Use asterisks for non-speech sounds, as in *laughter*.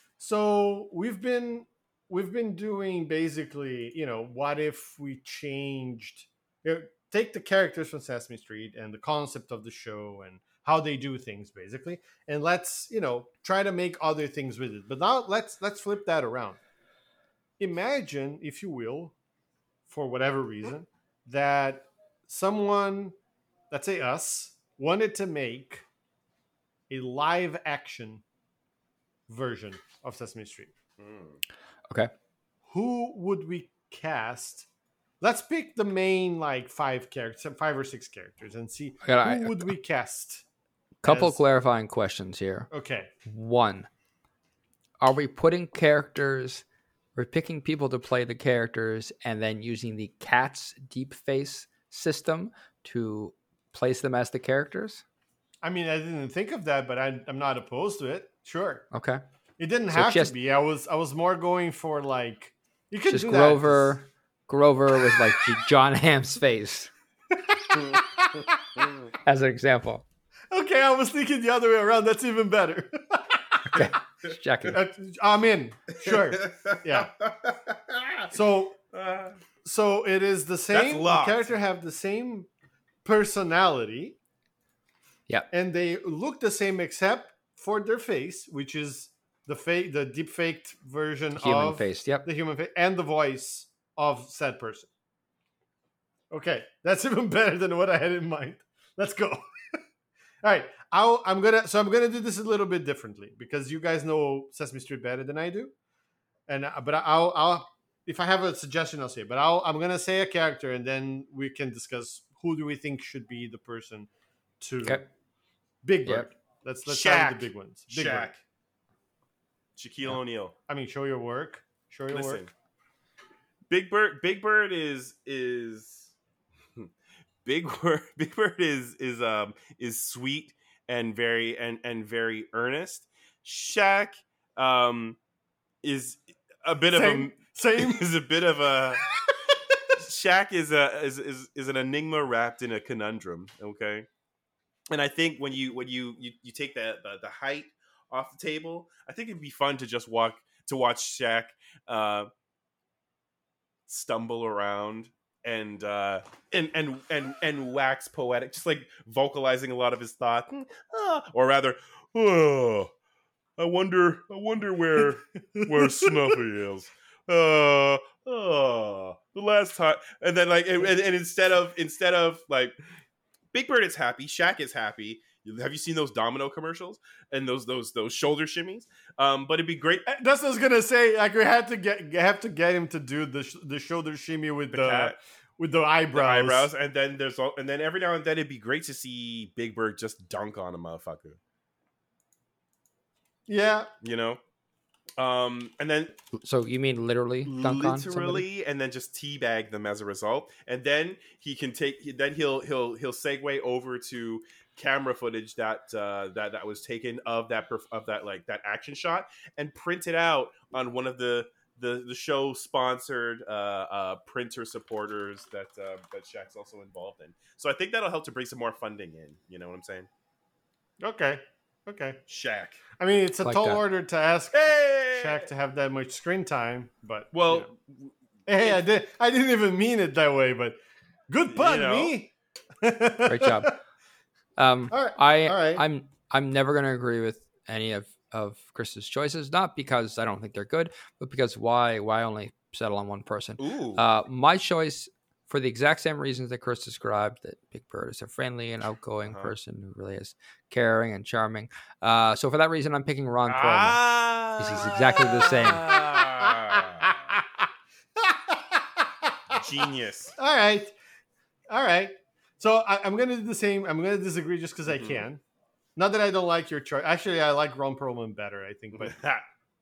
so we've been we've been doing basically, you know, what if we changed? you know, take the characters from Sesame Street and the concept of the show and how they do things, basically, and let's you know try to make other things with it. But now let's let's flip that around. Imagine, if you will, for whatever reason, that someone let's say us, wanted to make a live action version of Sesame Street, Mm. who would we cast? Let's pick the main like five characters, five or six characters, and see who would we cast. Couple as- clarifying questions here. Okay, One, are we putting characters we're picking people to play the characters and then using the cat's deep face system to place them as the characters. I mean, I didn't think of that, but I, I'm not opposed to it. Sure, Okay. it didn't So have just- to be. I was I was more going for like you could Just do that. Grover. Grover was like Jon Hamm's face *laughs* as an example. Okay, I was thinking the other way around. That's even better. Okay. *laughs* Just checking. I'm in. Sure. Yeah. So Uh, *laughs* so it is the same. The character have the same personality. Yeah. And they look the same except for their face, which is the fake, the deep faked version Human of face. Yep. the human face, and the voice of said person. Okay, that's *laughs* even better than what I had in mind. Let's go. All right, I'll, I'm gonna. So I'm gonna do this a little bit differently because you guys know Sesame Street better than I do, and uh, but I'll, I'll if I have a suggestion, I'll say. it. But I'll, I'm gonna say a character, and then we can discuss who do we think should be the person to Okay. Big Bird. Yep. Let's let's start with the big ones. Big Shaq. Bird. Shaquille Yeah. O'Neal. I mean, show your work. Show your Listen, work. Big Bird. Big Bird is is Big *laughs* Bird. Big Bird is is um is sweet and very and and very earnest. Shaq um is a bit Same. of a Same. *laughs* is a bit of a *laughs* Shaq is a is, is is an enigma wrapped in a conundrum. Okay, and I think when you when you you, you take the, the the height off the table, I think it'd be fun to just walk to watch Shaq uh, stumble around and uh and and and and wax poetic just like vocalizing a lot of his thoughts. Ah, or rather oh i wonder i wonder where where snuffy is. Uh oh the last time and then like and, and instead of instead of like big bird is happy Shaq is happy. Have you seen those domino commercials and those those those shoulder shimmies? Um but it'd be great Uh, That's what I was gonna say. Like we had to get have to get him to do the sh- the shoulder shimmy with the the, cat with the the eyebrows. eyebrows, and then there's all, and then every now and then it'd be great to see Big Bird just dunk on a motherfucker, Yeah, you know. Um, and then So you mean literally dunk on literally, and then just teabag them as a result, and then he can take. Then he'll he'll he'll segue over to camera footage that uh, that that was taken of that perf- of that like that action shot and print it out on one of the the the show sponsored uh, uh, printer supporters that uh, that Shaq's also involved in. So I think that'll help to bring some more funding in. You know what I'm saying? okay, okay. Shaq. I mean, it's a Like tall that. order to ask Hey. Shaq to have that much screen time, but you Well, know. hey, I did I didn't even mean it that way, but good pun, know. me. Great job. *laughs* Um, All right, I all right. I'm I'm never going to agree with any of of Chris's choices. Not because I don't think they're good, but because why why only settle on one person? ooh, Uh, my choice for the exact same reasons that Chris described that Big Bird is a friendly and outgoing Uh-huh. person who really is caring and charming. Uh, so for that reason, I'm picking Ron Perlman. ah, This is exactly the same. *laughs* Genius. all right, all right. So I, I'm gonna do the same. I'm gonna disagree just because Mhm. I can. Not that I don't like your choice. Actually, I like Ron Perlman better. I think, but *laughs*